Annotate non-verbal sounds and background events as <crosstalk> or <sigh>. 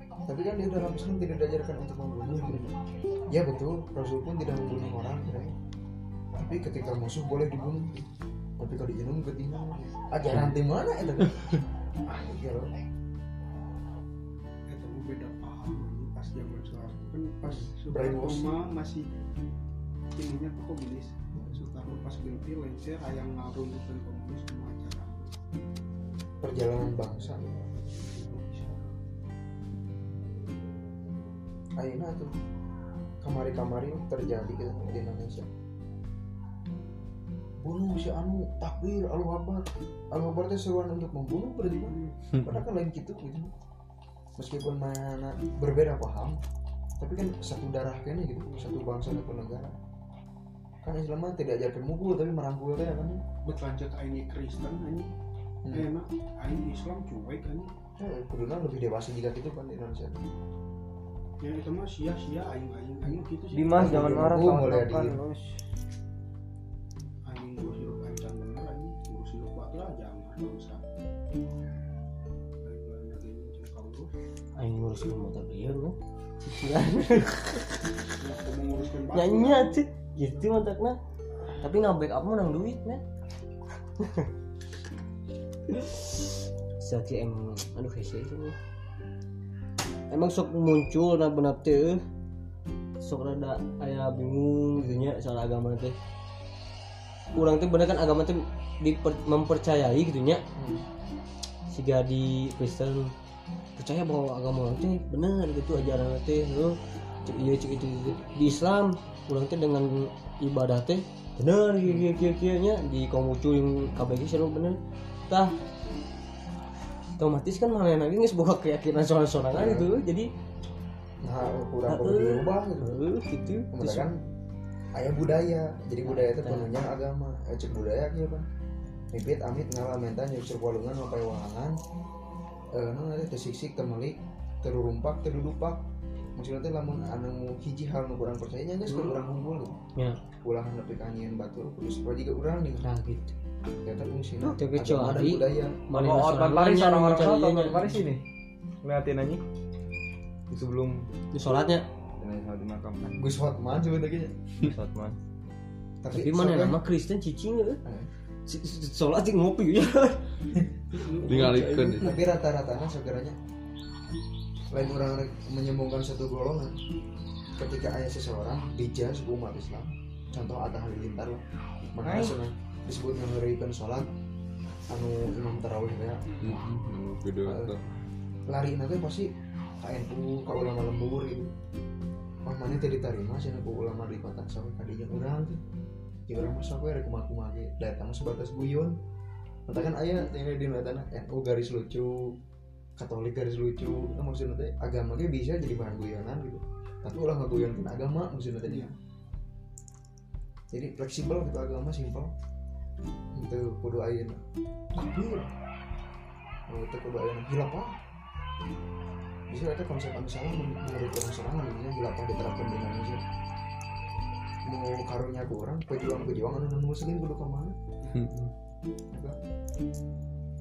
Tapi kan di dalam Islam tidak diajarkan untuk membunuh gitu. ya betul. Rasul pun tidak membunuh orang gitu. tapi ketika musuh boleh dibunuh tapi kalau diinum ketinggal ajaran di mana itu? Kan ah iya loh. Itu beda paham pas zaman Soeharto kan pas mah masih ininya ke komunis. Soekarno pas ganti lencer hayang ngaruntuhkan komunis semua acara perjalanan bangsa Ayeuna tuh kamari-kamari terjadi gitu di Indonesia. Bunuh si anu takbir Allahu Akbar. Allahu Akbar teh seruan untuk membunuh berarti kan? <laughs> Padahal kan lain gitu gitu. Meskipun mana berbeda paham tapi kan satu darah kayaknya gitu satu bangsa satu negara. Kan Islam mah tidak ajarkan mukul tapi merangkul teh kan? Berlanjut aing Kristen anjing Hmm. enak aing Islam cuek anjing Ya, kuduna lebih dewasa juga gitu kan di Indonesia yang itu mah sia-sia aing aing aing gitu sih. Dimas jangan marah sama mulai makan di- Lus. anjing ngurus hidup ancang bener anjing ngurus hidup batu lah jangan nggak usah. Aing aing ngurusin motor dia lu Nah, kamu nguruskan batu <laughs> nyanyi aja gitu mantakna tapi nggak backup mah nang duit men <laughs> Saki emang aduh hese ini emang sok muncul nah benar teh sok rada aya bingung gitu nya soal agama teh kurang teh bener kan agama teh diper- mempercayai gitu nya. Siga di Kristen percaya bahwa agama teh benar gitu ajaran teh cek iya cek itu di Islam orang teh dengan ibadah teh bener kieu kieu kieu nya. Di Konghucu yang KBG selalu bener tah. Otomatis kan mana lagi nggak sebuah keyakinan soal-soalan itu jadi nah kurang perlu dirubah gitu. Gitu. Kan ayah budaya. Jadi budaya itu penunjang agama. Eh, cek budaya gitu kan mipit amit ngalamenta nyusur walungan sampai walangan eh nah nanti tersiksik temelik terurumpak terdudupak maksudnya teh lamun anu hiji hal nu kurang percaya nya geus kurang unggul. Gitu. ya. Ulangan nepi ka batur kudu supaya juga urang nih nah gitu ternyata fungsina Teu agama dan kecuali Oh, Otman sorangan Paris orang-orang sholat ianya. Otman Paris ini? Ngeliatin aja. Sebelum. Di sholatnya? Jenazah sholat dimakamkan Gus Hotman sebenarnya sholat man tapi, tapi mana nama Kristen? Cicing eh. Eh. Sholat sih ngopi ya. <laughs> Tinggalikeun. tapi rata-ratanya segeranya lain orang rek menyembungkan satu golongan ketika ayah seseorang dijaz ku umat Islam contoh ada halilintar lah makanya disebut ngerikan sholat anu imam tarawih ya. Hmm, Video itu. lari nanti pasti KNU ke ulama lembur gitu oh mana teh diterima sih ku ulama di kota sampai kadinya orang tuh di orang masa gue rek kumaha kumaha ge datang sebatas guyon. Katakan ayah ini di tanah. NU garis lucu Katolik garis lucu. Nah, maksudnya teh agama ge bisa jadi bahan guyonan gitu. Tapi ulah ngaguyonkeun agama maksudnya teh jadi fleksibel gitu agama simpel itu kudu ayeuna. Takbir oh, itu kudu ayeuna hilafah bisa ada konsep anu salah men- menurut orang serangan ini hilafah diterapkan di Indonesia. Mau karunya ke orang pejuang pejuang anu non muslim kudu ke mana.